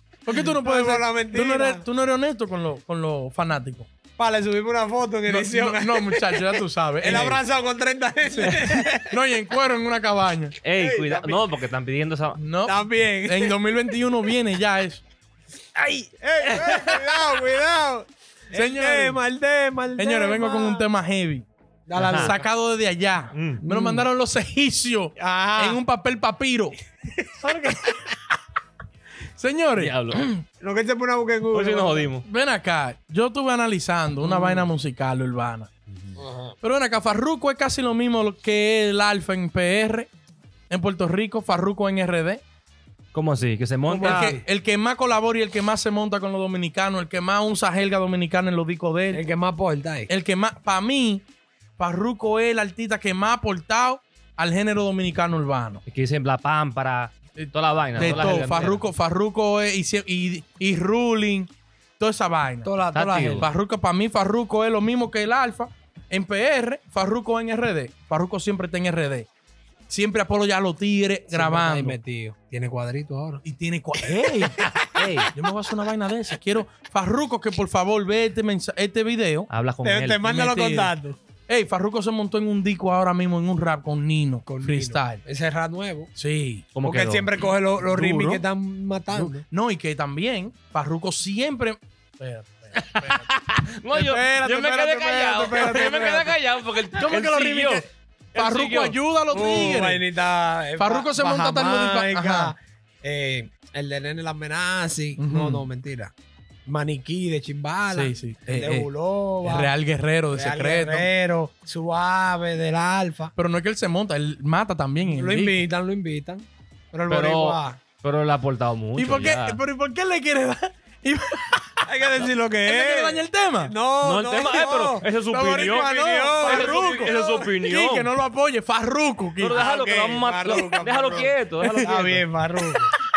¿Por qué tú no puedes Vamos a ser- la mentira. Tú no eres, tú no eres honesto con los con los fanáticos. Para, le subimos una foto en No, edición. no, eh, no, muchacho, ya tú sabes. Él abrazado con 30 gente. No, y en cuero en una cabaña. Ey, Ey, cuidado. también. No, porque están pidiendo esa. No. También. En 2021 viene ya eso. ¡Ay! ¡Ey, ey, cuidado, cuidado! El Señores. tema, el tema, el Señores, vengo tema. con un tema heavy. Dale, Ajá. dale. Sacado desde allá. Mm. Me lo mandaron los egipcios Ajá. en un papel papiro. Señores, Diablo. Lo que se pone a buscar en Hoy Google. sí nos jodimos. ven acá. Yo estuve analizando una vaina musical urbana. Pero ven acá, Farruco es casi lo mismo lo que el Alfa en PR. En Puerto Rico, Farruco en RD. ¿Cómo así? Que se monta. Porque el que más colabora y el que más se monta con los dominicanos, el que más usa helga dominicana en los discos de él. que más porta es. el que más, para mí, Farruco es el artista que más ha aportado al género dominicano urbano. Que dicen la pámpara. Toda la vaina. de toda la todo, jerga Farruco, Farruco es- y, sie- y, y Ruling, toda esa vaina. Toda la, Está toda la activo. gente. Farruco, para mí, Farruco es lo mismo que el Alfa en PR, Farruco en RD. Farruco siempre está en RD. Siempre Apolo ya lo tigre grabando. metido. Tiene cuadrito ahora. Y tiene. cua- ¡Ey! entera. Ey, Yo me voy a hacer una vaina de esa. Quiero, Farruco, que por favor ve este, mensa- este video. habla con Te, él. este te manda los metido. contactos. Ey, Farruco se montó en un disco ahora mismo, en un rap con Nino, con freestyle. Ese es rap nuevo. Sí. ¿Cómo porque él quedó? siempre coge los, los ritmos Duro. que están matando. No, y que también, Farruco siempre. Espérate, espérate. No, yo, Espérate, yo me espérate, quedé callado. espérate, yo me quedé espérate. callado porque. ¿Cómo que lo rimiste? Farruco ayuda a los Uh, tigres. vainita. eh, Farruko Ba- se monta hasta en los discos. Bajamaica, Ajá. eh, el de Nene Las Menazas. Ujú. No, no, mentira. Maniquí de Chimbala. Sí, sí. el Eh, de eh, Buloba. el Real Guerrero de Real secreto. Guerrero, Suave, del Alfa. Pero no es que él se monta, él mata también. en el Lo disco. invitan, lo invitan. Pero el Pero, boricua. pero le ha aportado mucho. ¿Y por, qué, ya. pero ¿y por qué le quiere dar? ¿Y por Hay que decir lo qué que le quiere es. dañar el tema? No, Eh. No, el tema. eh, pero esa es su No, opinión. boricua, no, Esa es su- Farruko. Esa es su opinión. Y que no lo apoye, Farruco. Pero déjalo, que ok, lo vamos a matar. Farruko, Déjalo Farruko. quieto, déjalo Está quieto. bien, Farruko.